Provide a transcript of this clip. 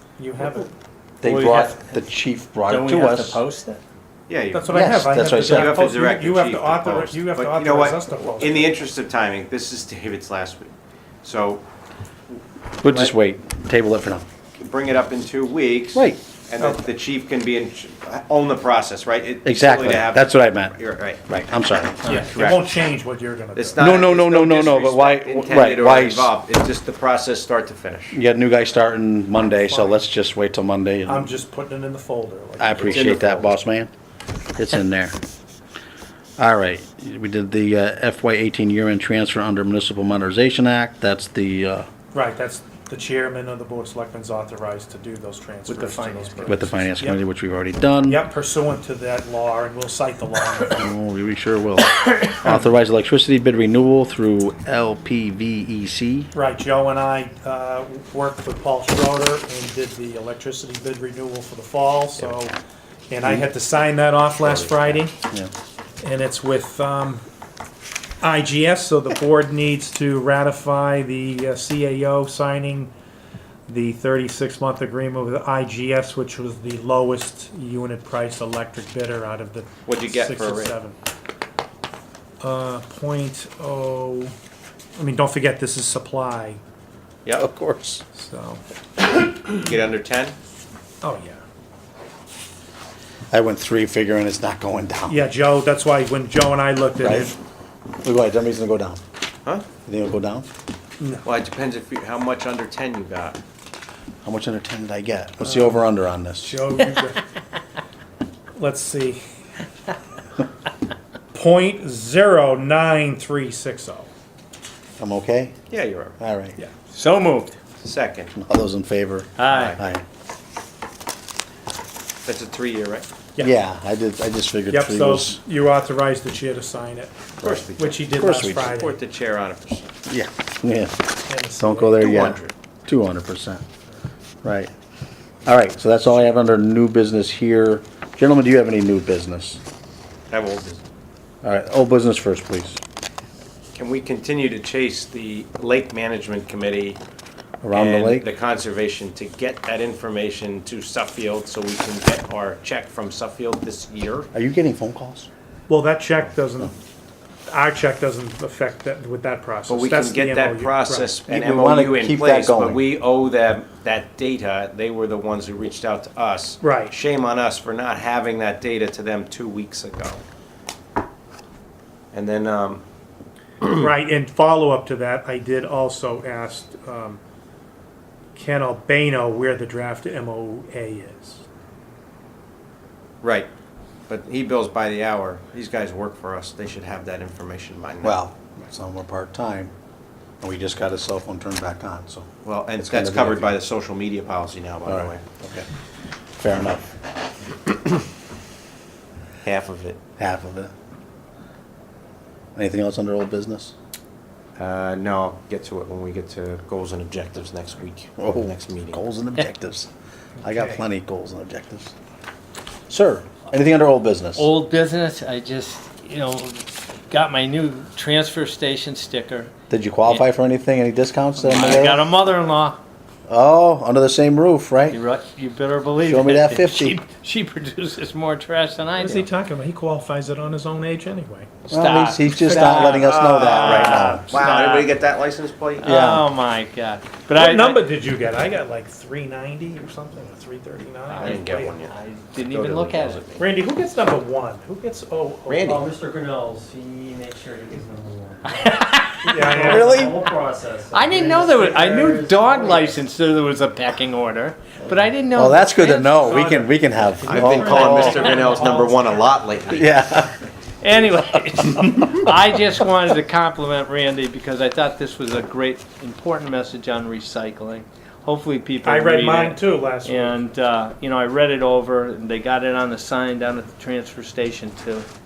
You haven't. They Well, you brought, have- the chief brought Don't it we to have to us. post it? Yeah, you- That's what I Yes, have. I that's what have I to- said. You have to post- direct the you have chief to to author- post. You have to But you know authorize what? us to post. In the it. interest of timing, this is David's last week. So We'll just wait, table it for now. bring it up in two weeks. Right. And the- the chief can be, in own the process, right? It- it's silly Exactly, to have- that's what I meant. You're right. Right, I'm sorry. Yeah, correct. it won't change what you're gonna do. It's not. No, no, no, there's no, no, no, but why- disrespect right, Intended why or is- involved. It's just the process, start to finish. You got a new guy starting Monday, so let's just wait till Monday. and- I'm just putting it in the folder. like- I appreciate that, boss man. It's in there. All right, we did the uh, FY eighteen year-end transfer under Municipal Modernization Act. That's the, uh, Right, that's the chairman of the board of selectmen's authorized to do those transfers. to those finance purposes. with the Finance Yep. Committee, which we've already done. Yep, pursuant to that law, and we'll cite the law. Oh, we sure will. Authorize electricity bid renewal through LPVEC. Right, Joe and I uh, worked with Paul Schroeder and did the electricity bid renewal for the fall, so, and I had to sign that off last Friday, Yeah. and it's with um, IGS, so the board needs to ratify the uh, CAO signing the 36-month agreement with IGS, which was the lowest unit price electric bidder out of the What'd you get six for a and rate? seven. Uh, point oh, I mean, don't forget, this is supply, Yeah, Of course. so, get under ten? oh, yeah. I went three figuring it's not going down. Yeah, Joe, that's why when Joe and I looked at Right? it, Look, why, that means it's gonna go down. Huh? You think it'll go down? Well, it depends if, you- how much under ten you got. How much under ten did I get? What's the over-under on this? Joe, you go- let's see. Point zero nine three six oh. I'm okay? Yeah, you're all right. All right. So moved. Second, All those in favor? Aye. Aye. that's a three-year, right? Yeah, I did, I just figured Yep, three so was, you authorized the chair to sign it, Of course we do. which he did Of course last we did. Friday. Support the chair on a percent. yeah, yeah. and the Don't go there yet. 200. Two hundred percent. Right. All right, so that's all I have under new business here. Gentlemen, do you have any new business? Have old business. All right, old business first, please. Can we continue to chase the Lake Management Committee? Around the and lake? The conservation to get that information to Suffield so we can get our check from Suffield this year? Are you getting phone calls? Well, that check doesn't, Oh. our check doesn't affect that with that process. But we That's can the get that MOU, process right. and We wanna MOU in keep that place, but going. we owe them that data. They were the ones who reached out to us. Right. Shame on us for not having that data to them two weeks ago. And then, um, Right, Right, and follow-up to that, I did also ask um, Ken Albano where the draft MOA is. right, but he bills by the hour. These guys work for us. They should have that information by now. Well, some were part-time, and we just got his cell phone turned back on, so. Well, and It's gonna that's be covered a- by the social media policy now, by the Alright. way. Okay. Fair enough, Half of it. half of it. Anything else under old business? Uh, no, I'll get to it when we get to goals and objectives next week, Oh, next meeting. Goals and objectives. I got Okay. plenty of goals and objectives. Sir, anything under old business? Old business, I just, you know, got my new transfer station sticker. Did you qualify for anything, any discounts? that I'm aware I of? got a mother-in-law. Oh, under the same roof, right? You ru- you better believe it. Show me that 50. She- She produces more trash than I What is he do. talking about? He qualifies it on his own age anyway. Well, he's, Stop. he's just not letting us know that right now. Stop. Wow, everybody get that license plate? Yeah. Oh, my God. But I- What I- number did you get? I got like 390 or something, or 339. I didn't get one yet. I didn't even look at it. Randy, who gets number one? Who gets oh? oh, Randy. Oh, oh, Mr. Grinnell's, he makes sure he gets number one. yeah, yeah. Really? The whole process. I didn't know there was, I knew dog license, so there was a pecking order, but I didn't know. Well, that's good to know. We can, we can have. I've been calling Mr. Grinnell's number one a lot lately. Yeah. Anyways, I just wanted to compliment Randy because I thought this was a great, important message on recycling. Hopefully people I read mine it. too last week. And, uh, you know, I read it over and they got it on the sign down at the transfer station too.